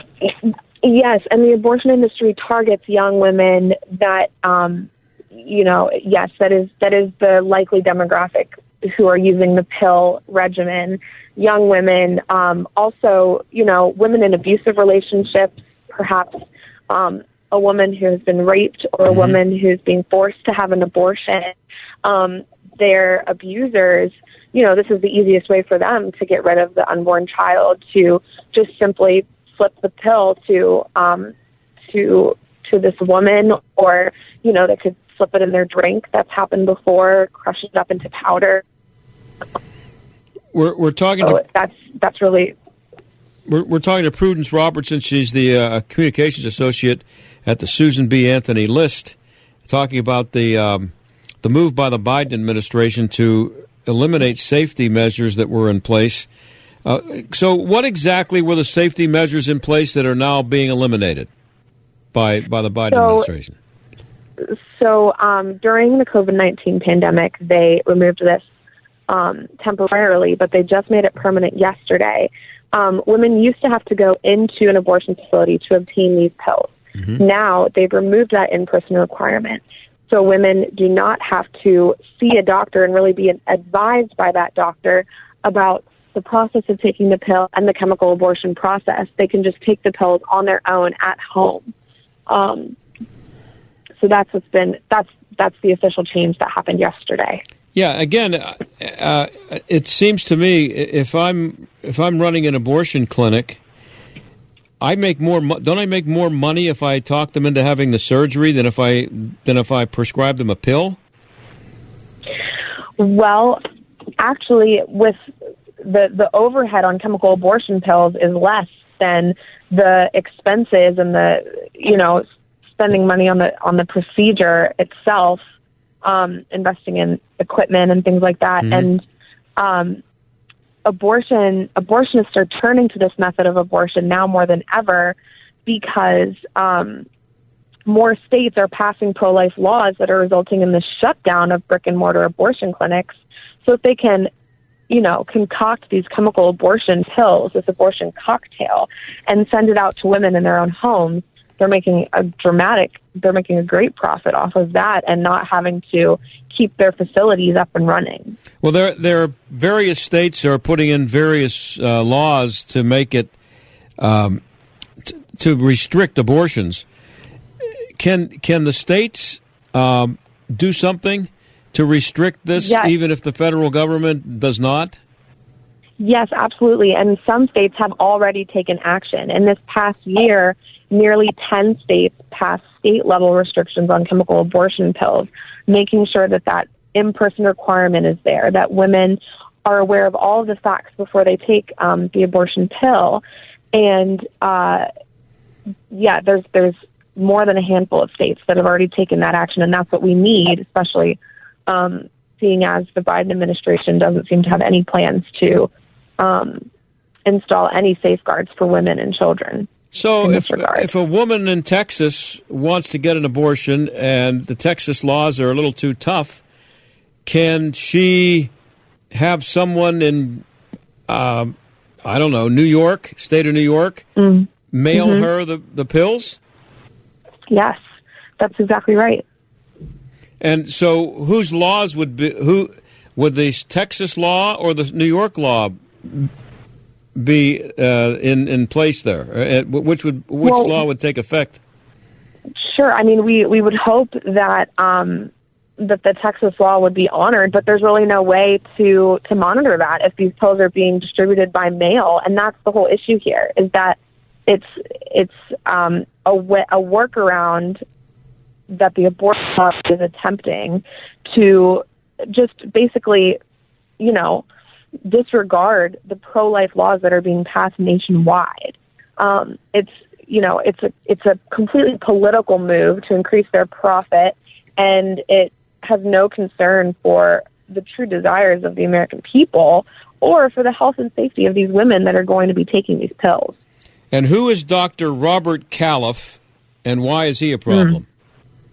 Yes, and the abortion industry targets young women that um, you know, yes, that is that is the likely demographic who are using the pill regimen. Young women, um, also, you know, women in abusive relationships, perhaps um, a woman who has been raped or a mm-hmm. woman who's being forced to have an abortion. Um, their abusers, you know, this is the easiest way for them to get rid of the unborn child to just simply flip the pill to um, to to this woman, or you know, they could slip it in their drink. That's happened before. Crush it up into powder. We're we're talking. So to, that's that's really. We're, we're talking to Prudence Robertson. She's the uh, communications associate at the Susan B. Anthony List, talking about the um, the move by the Biden administration to eliminate safety measures that were in place uh, so, what exactly were the safety measures in place that are now being eliminated by by the Biden so, administration? So, um, during the COVID nineteen pandemic, they removed this um, temporarily, but they just made it permanent yesterday. Um, women used to have to go into an abortion facility to obtain these pills. Mm-hmm. Now they've removed that in person requirement. So women do not have to see a doctor and really be advised by that doctor about the process of taking the pill and the chemical abortion process. They can just take the pills on their own at home. Um, so that's what's been that's that's the official change that happened yesterday. Yeah, again, uh, uh, it seems to me if I'm if I'm running an abortion clinic, I make more. Don't I make more money if I talk them into having the surgery than if I than if I prescribe them a pill? Well, actually, with the the overhead on chemical abortion pills is less than the expenses and the you know spending money on the on the procedure itself, um, investing in equipment and things like that, mm-hmm. and um, abortion abortionists are turning to this method of abortion now more than ever because um, more states are passing pro life laws that are resulting in the shutdown of brick and mortar abortion clinics. So if they can you know, concoct these chemical abortion pills, this abortion cocktail, and send it out to women in their own homes, they're making a dramatic, they're making a great profit off of that and not having to keep their facilities up and running. Well, there, there are various states are putting in various uh, laws to make it, um, t- to restrict abortions. Can, can the states um, do something? to restrict this, yes. even if the federal government does not? Yes, absolutely. And some states have already taken action. In this past year, nearly 10 states passed state level restrictions on chemical abortion pills, making sure that that in person requirement is there, that women are aware of all of the facts before they take um, the abortion pill. And uh, yeah, there's there's more than a handful of states that have already taken that action, and that's what we need, especially um, seeing as the Biden administration doesn't seem to have any plans to um, install any safeguards for women and children. So, if, if a woman in Texas wants to get an abortion and the Texas laws are a little too tough, can she have someone in, uh, I don't know, New York, state of New York, Mm. mail Mhm. her the, the pills? Yes, that's exactly right. And so, whose laws would be who would the Texas law or the New York law be uh, in in place there? Uh, which would which Well- law would take effect? Sure. I mean, we we would hope that um, that the Texas law would be honored, but there's really no way to to monitor that if these pills are being distributed by mail, and that's the whole issue here. Is that it's it's um, a workaround that the abortion law is attempting to just basically, you know, disregard the pro life laws that are being passed nationwide. Um, it's you know it's a it's a completely political move to increase their profit, and it has no concern for the true desires of the American people or for the health and safety of these women that are going to be taking these pills. And who is Dr. Robert Califf, and why is he a problem?